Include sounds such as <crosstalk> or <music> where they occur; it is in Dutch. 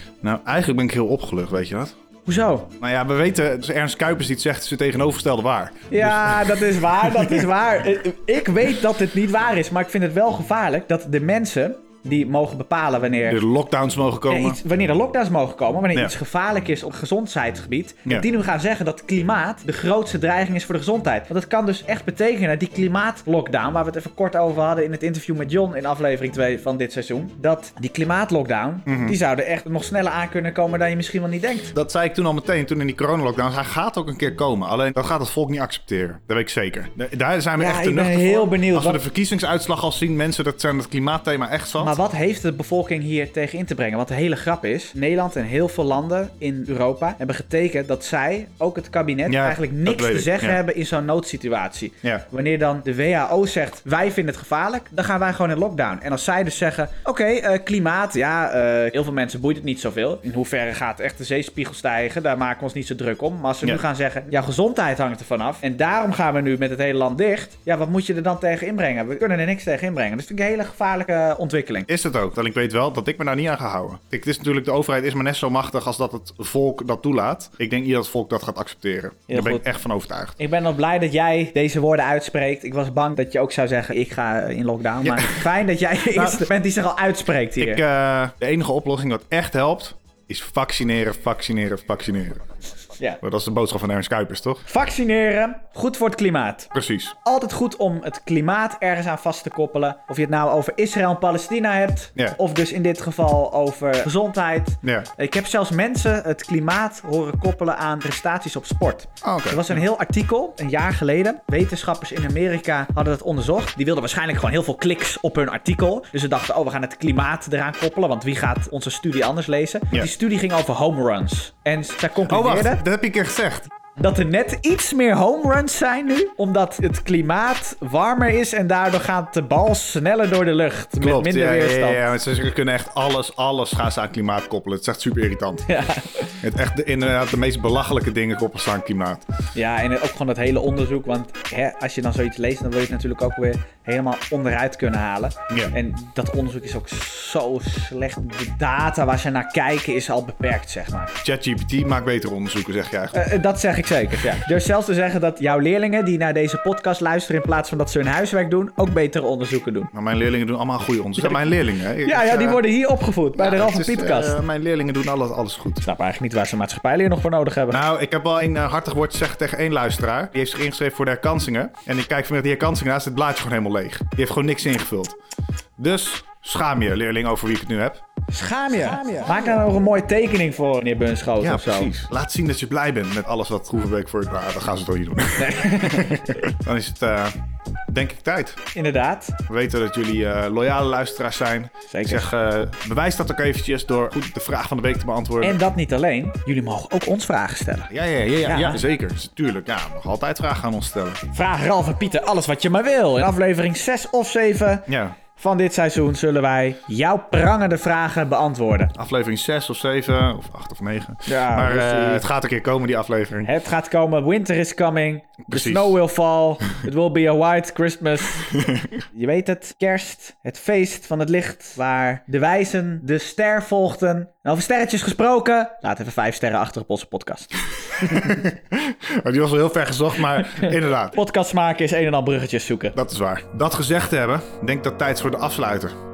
Nou, eigenlijk ben ik heel opgelucht, weet je dat? Hoezo? Nou ja, we weten, dus Ernst Kuipers die het zegt, is het tegenovergestelde waar. Ja, dat is waar, dat is waar. Eh, Dus- <laughs> Ik weet dat dit niet waar is, maar ik vind het wel gevaarlijk dat de mensen die mogen bepalen wanneer De lockdowns mogen komen. Ja, iets- wanneer er lockdowns mogen komen, wanneer Ja. iets gevaarlijk is op gezondheidsgebied. Ja. Die nu gaan zeggen dat klimaat de grootste dreiging is voor de gezondheid. Want dat kan dus echt betekenen, die klimaatlockdown, waar we het even kort over hadden in het interview met John in aflevering 2 van dit seizoen. Dat die klimaatlockdown, die zouden echt nog sneller aan kunnen komen dan je misschien wel niet denkt. Dat zei Mhm. ik toen al meteen, toen in die coronalockdowns. Hij gaat ook een keer komen. Alleen, dat gaat het volk niet accepteren. Dat weet ik zeker. Da- Daar zijn we Ja, echt te ik ben nuchter heel voor. benieuwd. Als we Wat- de verkiezingsuitslag al zien, mensen, dat zijn het klimaatthema echt zat. Maar wat heeft de bevolking hier tegen in te brengen? Want de hele grap is, Nederland en heel veel landen in Europa hebben getekend dat zij, ook het kabinet, Ja, eigenlijk dat niks weet te ik, zeggen ja. hebben in zo'n noodsituatie. Ja. Wanneer dan de WHO zegt, wij vinden het gevaarlijk, dan gaan wij gewoon in lockdown. En als zij dus zeggen, oké, eh, klimaat, ja, eh, heel veel mensen boeit het niet zoveel. In hoeverre gaat echt de zeespiegel stijgen, daar maken we ons niet zo druk om. Maar als ze Ja. nu gaan zeggen, jouw gezondheid hangt ervan af. En daarom gaan we nu met het hele land dicht. Ja, wat moet je er dan tegen inbrengen? We kunnen er niks tegen inbrengen. Dus vind ik een hele gevaarlijke ontwikkeling. Is het ook. Want ik weet wel dat ik me daar niet aan ga houden. Kijk, het is natuurlijk, de overheid is maar net zo machtig als dat het volk dat toelaat. Ik denk niet dat het volk dat gaat accepteren. Daar ben ik goed. echt van overtuigd. Ik ben al blij dat jij deze woorden uitspreekt. Ik was bang dat je ook zou zeggen, ik ga in lockdown. Maar fijn dat <laughs> jij de eerste bent die zich al uitspreekt hier. Nou, Ik, eh, de enige oplossing dat echt helpt, is vaccineren, vaccineren, vaccineren. ja. Maar Dat is de boodschap van Ernst Kuipers, toch? Vaccineren, goed voor het klimaat. Precies. Altijd goed om het klimaat ergens aan vast te koppelen. Of je het nou over Israël en Palestina hebt. Ja. Of dus in dit geval over gezondheid. Ja. Ik heb zelfs mensen het klimaat horen koppelen aan prestaties op sport. Ah, oké. Er was een heel artikel, een jaar geleden. Wetenschappers in Amerika hadden dat onderzocht. Die wilden waarschijnlijk gewoon heel veel kliks op hun artikel. Dus ze dachten, oh, we gaan het klimaat eraan koppelen. Want wie gaat onze studie anders lezen? Ja. Die studie ging over home runs. En daar Oh, wacht. concludeerden Dat heb ik een keer gezegd. dat er net iets meer home runs zijn nu. Omdat het klimaat warmer is en daardoor gaat de bal sneller door de lucht. met Klopt, minder ja, weerstand. Ja, ja, ja, want ze, ze kunnen echt alles, alles gaan ze aan klimaat koppelen. Het is echt super irritant. Het echt de, inderdaad de meest belachelijke dingen koppelen ze aan klimaat. Ja, en ook gewoon dat hele onderzoek. Want hè, als je dan zoiets leest, dan wil je het natuurlijk ook weer helemaal onderuit kunnen halen. Ja. En dat onderzoek is ook zo slecht. De data waar ze naar kijken is al beperkt, zeg maar. ChatGPT maakt betere onderzoeken, zeg je eigenlijk. Eh, eh, dat zeg ik zeker, <laughs> ja. Ik Durf zelfs te zeggen dat jouw leerlingen die naar deze podcast luisteren... in plaats van dat ze hun huiswerk doen, ook betere onderzoeken doen. Maar mijn leerlingen doen allemaal goede onderzoeken. Mijn leerlingen, hè? Ik- Ja, ja, die worden hier opgevoed, bij de Ja, Ralf het en is, Pietkast. eh, mijn leerlingen doen alles, alles goed. Ik snap eigenlijk niet waar ze maatschappijleer nog voor nodig hebben. Nou, ik heb wel een eh, hartig woord te zeggen tegen één luisteraar. Die heeft zich ingeschreven voor de herkansingen. En ik kijk vanmiddag die herkansingen, daar is het blaadje gewoon helemaal leeg. Die heeft gewoon niks ingevuld. Dus schaam je, leerling, over wie ik het nu heb. schaam, je. Maak daar nog een mooie tekening voor, meneer Bunschoten Ja, of zo. precies. Laat zien dat je blij bent met alles wat Groevenbeek voor je... Ah, dan gaan ze het toch niet doen. <laughs> dan is het, eh, denk ik, tijd. Inderdaad. We weten dat jullie eh, loyale luisteraars zijn. Zeker. Ik zeg, eh, bewijs dat ook eventjes door goed de vraag van de week te beantwoorden. En dat niet alleen. Jullie mogen ook ons vragen stellen. Ja, ja, ja, ja, Ja. ja, zeker. Dus Tuurlijk. Ja, we mogen altijd vragen aan ons stellen. Vraag Ralf en Pieter alles wat je maar wil. In aflevering 6 of 7. Ja. van dit seizoen zullen wij jouw prangende vragen beantwoorden. Aflevering 6 of 7 of 8 of 9. Ja, maar dus, eh, eh, het gaat een keer komen, die aflevering. Het gaat komen, winter is coming, the Precies. snow will fall, it will be a white Christmas. Je weet het, kerst, het feest van het licht, waar de wijzen de ster volgden. En over sterretjes gesproken, laat even vijf sterren achter op onze podcast. Die was wel heel ver gezocht, maar <laughs> inderdaad. Podcast maken is een en al bruggetjes zoeken. Dat is waar. Dat gezegd te hebben, denk ik dat het tijd is voor de afsluiter.